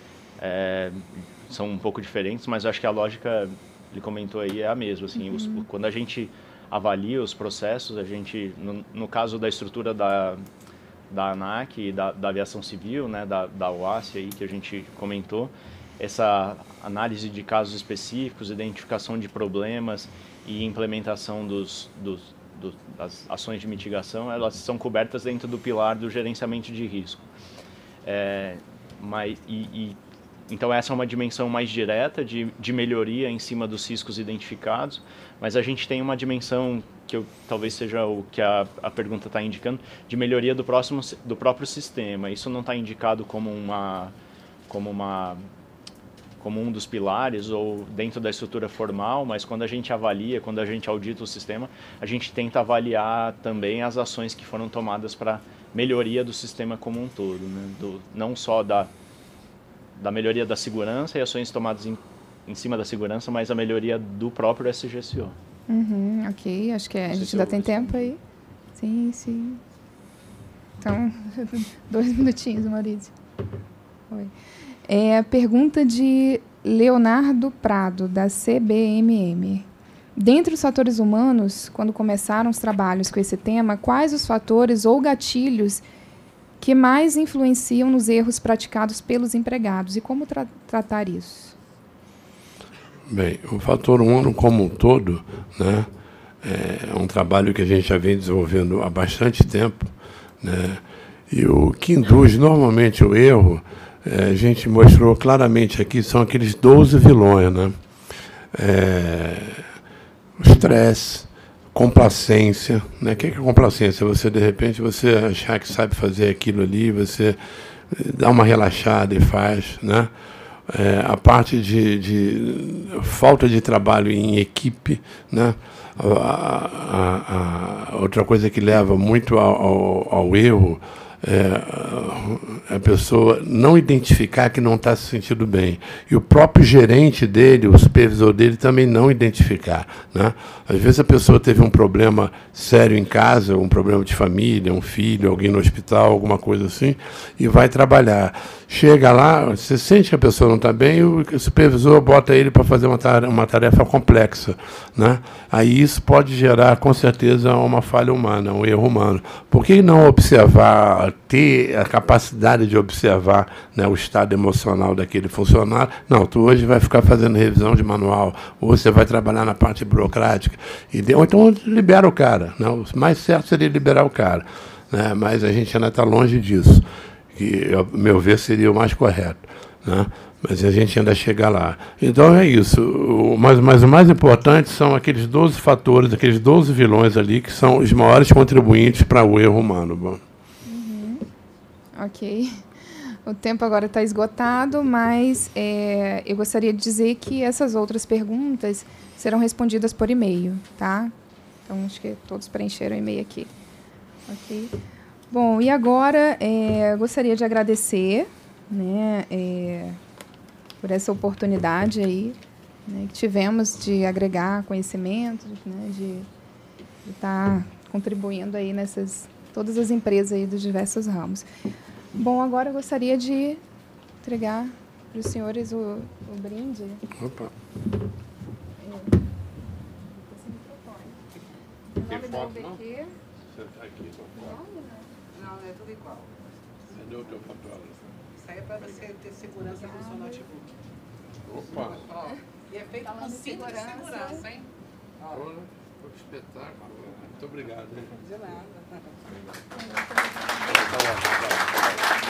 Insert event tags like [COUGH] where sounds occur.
é, são um pouco diferentes, mas acho que a lógica, ele comentou aí, é a mesma. Assim, uhum. os, quando a gente avalia os processos, a gente, no, no caso da estrutura da, da ANAC e da, da aviação civil, né, da, da OASI aí, que a gente comentou, essa análise de casos específicos, identificação de problemas e implementação dos, dos, dos, das ações de mitigação, elas são cobertas dentro do pilar do gerenciamento de risco. É, mas, e, e, então essa é uma dimensão mais direta de, de melhoria em cima dos riscos identificados, mas a gente tem uma dimensão que eu, talvez seja o que a, a pergunta está indicando, de melhoria do, próximo, do próprio sistema. Isso não está indicado como uma, como uma como um dos pilares ou dentro da estrutura formal, mas quando a gente avalia, quando a gente audita o sistema, a gente tenta avaliar também as ações que foram tomadas para melhoria do sistema como um todo, né? do, não só da, da melhoria da segurança e ações tomadas em, em cima da segurança, mas a melhoria do próprio SGSO. Uhum, ok, acho que é, a gente ainda tem tempo aí. Sim, sim. Então, [LAUGHS] dois minutinhos, Maurício. Oi. É a pergunta de Leonardo Prado, da CBMM. Dentre os fatores humanos, quando começaram os trabalhos com esse tema, quais os fatores ou gatilhos que mais influenciam nos erros praticados pelos empregados e como tra tratar isso? Bem, o fator humano como um todo, né, é um trabalho que a gente já vem desenvolvendo há bastante tempo, né, e o que induz normalmente o erro é, a gente mostrou claramente aqui, são aqueles 12 vilões, né? É, o estresse, complacência, né? O que é, complacência? Você, de repente, você achar que sabe fazer aquilo ali, você dá uma relaxada e faz, né? É, a parte de, de, falta de trabalho em equipe, né? A, a, a, outra coisa que leva muito ao, ao, ao erro é, a pessoa não identificar que não está se sentindo bem. E o próprio gerente dele, o supervisor dele, também não identificar. Né? Às vezes a pessoa teve um problema sério em casa, um problema de família, um filho, alguém no hospital, alguma coisa assim, e vai trabalhar. Chega lá, você sente que a pessoa não está bem, o supervisor bota ele para fazer uma tarefa, complexa. Né? Aí isso pode gerar, com certeza, uma falha humana, um erro humano. Por que não observar, ter a capacidade de observar né, o estado emocional daquele funcionário? Não, tu hoje vai ficar fazendo revisão de manual, ou você vai trabalhar na parte burocrática, e de, ou então libera o cara. Né? O mais certo seria liberar o cara. Né? Mas a gente ainda está longe disso que, ao meu ver, seria o mais correto. Né? Mas a gente ainda chega lá. Então é isso. O, mas, mas o mais importante são aqueles 12 fatores, aqueles 12 vilões ali, que são os maiores contribuintes para o erro humano. Uhum. Ok. o tempo agora está esgotado, mas é, eu gostaria de dizer que essas outras perguntas serão respondidas por e-mail, tá? Então, acho que todos preencheram o e-mail aqui. Ok. Bom, e agora é, gostaria de agradecer né, é, por essa oportunidade aí né, que tivemos de agregar conhecimento, né, de estar tá contribuindo aí nessas todas as empresas aí dos diversos ramos. Bom, agora eu gostaria de entregar para os senhores o, o brinde. Opa. Em nome da UBQ. Você está aqui, Não, é tudo igual. Cadê o teu papel? Isso aí é para você ter segurança no seu notebook. Opa! Ó, e é feito Falando com cinto de segurança. segurança, hein? Olha, que espetáculo. Muito obrigado. hein? De nada. Tá tá bom.